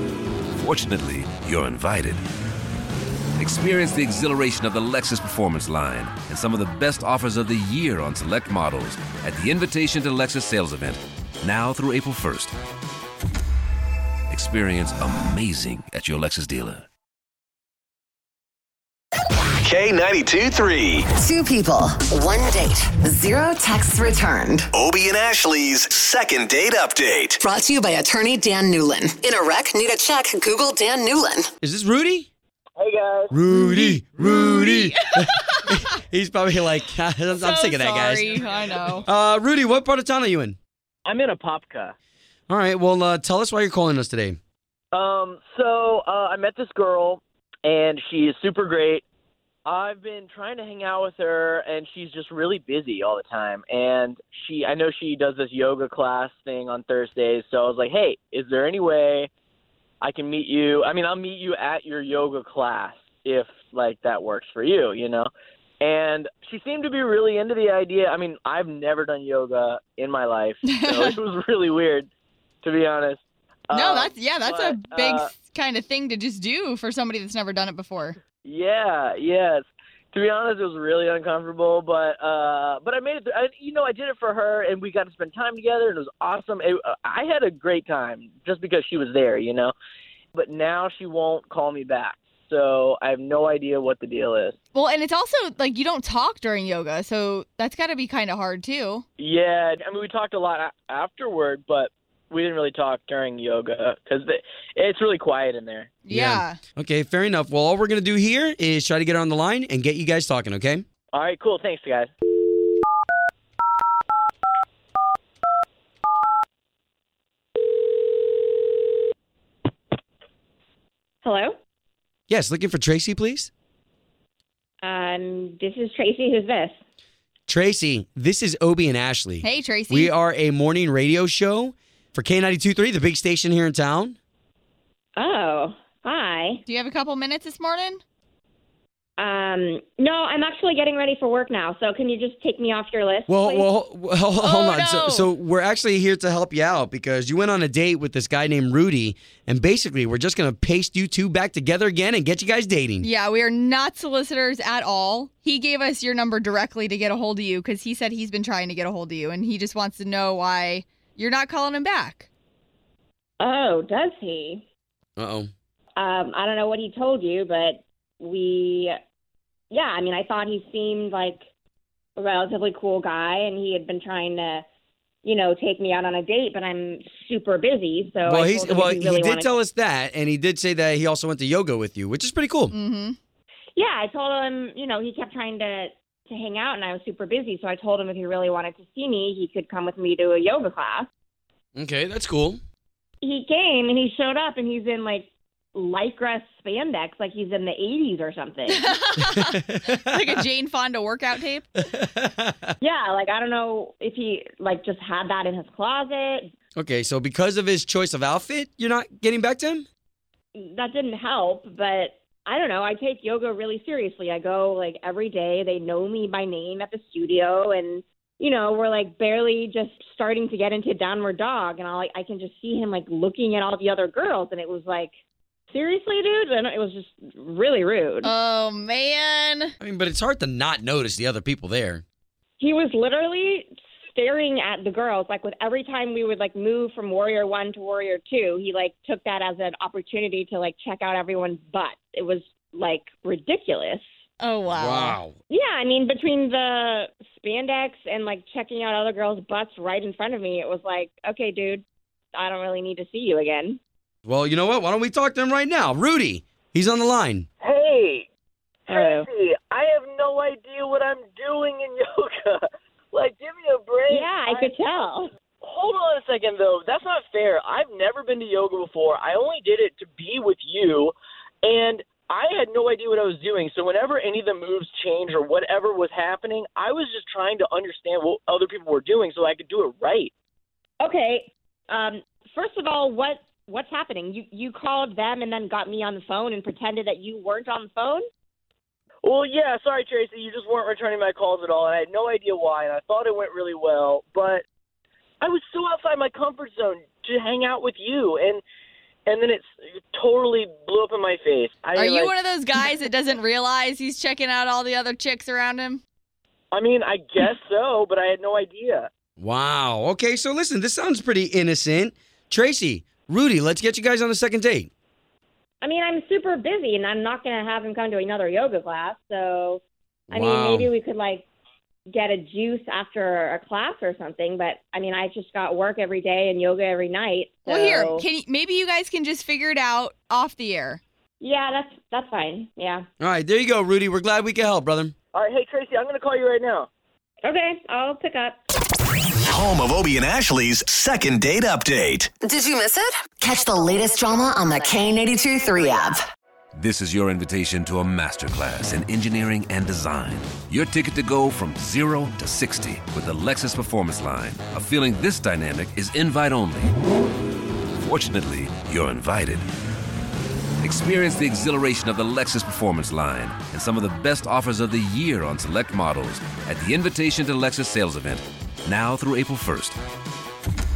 Fortunately, you're invited. Experience the exhilaration of the Lexus Performance Line and some of the best offers of the year on select models at the Invitation to Lexus sales event, now through April 1st. Experience amazing at your Lexus dealer. K92 3. Two people, one date, zero texts returned. Obie and Ashley's second date update. Brought to you by attorney Dan Newlin. In a wreck, need a check, Google Dan Newlin. Is this Rudy? Hey guys. Rudy, Rudy. He's probably like, I'm, I'm so sick of that, sorry. guys. I know. Uh, Rudy, what part of town are you in? I'm in a popka. All right, well, uh, tell us why you're calling us today. Um, so uh, I met this girl, and she is super great. I've been trying to hang out with her, and she's just really busy all the time. And she, I know she does this yoga class thing on Thursdays. So I was like, hey, is there any way I can meet you? I mean, I'll meet you at your yoga class if like that works for you, you know. And she seemed to be really into the idea. I mean, I've never done yoga in my life, so it was really weird, to be honest. no, Um, that's yeah, that's a but, big uh, kind of thing to just do for somebody that's never done it before. Yeah, yes. To be honest, it was really uncomfortable, but uh, but I made it. Through, I, you know, I did it for her, and we got to spend time together, and it was awesome. It, uh, I had a great time just because she was there, you know. But now she won't call me back, so I have no idea what the deal is. Well, and it's also like you don't talk during yoga, so that's got to be kind of hard too. Yeah, I mean, we talked a lot a- afterward, but we didn't really talk during yoga because it's really quiet in there. Yeah. Yeah. Okay, fair enough. Well, all we're going to do here is try to get her on the line and get you guys talking, okay? All right, cool. Thanks, guys. Hello. Yes, looking for Tracy, please. Um, this is Tracy. Who's this? Tracy, this is Obie and Ashley. Hey, Tracy. We are a morning radio show for K92.3, the big station here in town. Oh, hi. Do you have a couple minutes this morning? Um, no, I'm actually getting ready for work now. So can you just take me off your list? Well, please? well, well, hold Oh, on. So, no. so we're actually here to help you out because you went on a date with this guy named Rudy, and basically we're just gonna paste you two back together again and get you guys dating. Yeah, we are not solicitors at all. He gave us your number directly to get a hold of you because he said he's been trying to get a hold of you, and he just wants to know why you're not calling him back. oh, does he? Uh oh. Um, I don't know what he told you, but we, yeah, I mean, I thought he seemed like a relatively cool guy, and he had been trying to, you know, take me out on a date, but I'm super busy. So well, Oh, I he's told him well. if he really he did wanted- tell us that, and he did say that he also went to yoga with you, which is pretty cool. Mm-hmm. Yeah, I told him, you know, he kept trying to to hang out and I was super busy, so I told him if he really wanted to see me, he could come with me to a yoga class. Mm. Okay, that's cool. He came and he showed up and he's in like lycra spandex like he's in the 80s or something. like a Jane Fonda workout tape. yeah, like I don't know if he like just had that in his closet. okay, so because of his choice of outfit, you're not getting back to him. That didn't help, but I don't know. I take yoga really seriously. I go like every day. They know me by name at the studio and you know, we're like barely just starting to get into downward dog, and I like I can just see him like looking at all the other girls, and it was like, seriously, dude, and it was just really rude. Oh man. I mean, but it's hard to not notice the other people there. he was literally staring at the girls, like with every time we would like move from Warrior One to Warrior Two, he like took that as an opportunity to like check out everyone's butt. It was like ridiculous. Oh Yeah, I mean, between the spandex and like checking out other girls' butts right in front of me, it was like, okay, dude, I don't really need to see you again. Well, you know what? Why don't we talk to him right now, Rudy? He's on the line. Hey, Hello. Tracy, I have no idea what I'm doing in yoga. like, give me a break. yeah, I could tell. Hold on a second, though. That's not fair. I've never been to yoga before. I only did it to be with you, and I had no idea what I was doing. So whenever any of the moves changed or whatever was happening, I was just trying to understand what other people were doing so I could do it right. Okay. Um, first of all, what what's happening? You you called them and then got me on the phone and pretended that you weren't on the phone. Well, yeah, sorry, Tracy. You just weren't returning my calls at all, and I had no idea why, and I thought it went really well, but I was so outside my comfort zone to hang out with you, and and then it's, it totally blew up in my face. I, Are you like, one of those guys that doesn't realize he's checking out all the other chicks around him? I mean, I guess so, but I had no idea. Wow. Okay, so listen, this sounds pretty innocent. Tracy, Rudy, let's get you guys on a second date. I mean, I'm super busy and I'm not going to have him come to another yoga class. So, I Wow. mean, maybe we could like get a juice after a class or something. But I mean, I just got work every day and yoga every night. So, Well, here, can you, maybe you guys can just figure it out off the air. yeah, that's that's fine. Yeah. All right, there you go, Rudy. We're glad we could help, brother. All right, hey, Tracy, I'm going to call you right now. Okay, I'll pick up. Home of Obie and Ashley's second date update. Did you miss it? Catch the latest drama on the K82 3 app. This is your invitation to a masterclass in engineering and design. Your ticket to go from zero to 60 with the Lexus Performance Line. A feeling this dynamic is invite only. Fortunately, you're invited. Experience the exhilaration of the Lexus Performance Line and some of the best offers of the year on select models at the Invitation to Lexus sales event now through April 1st.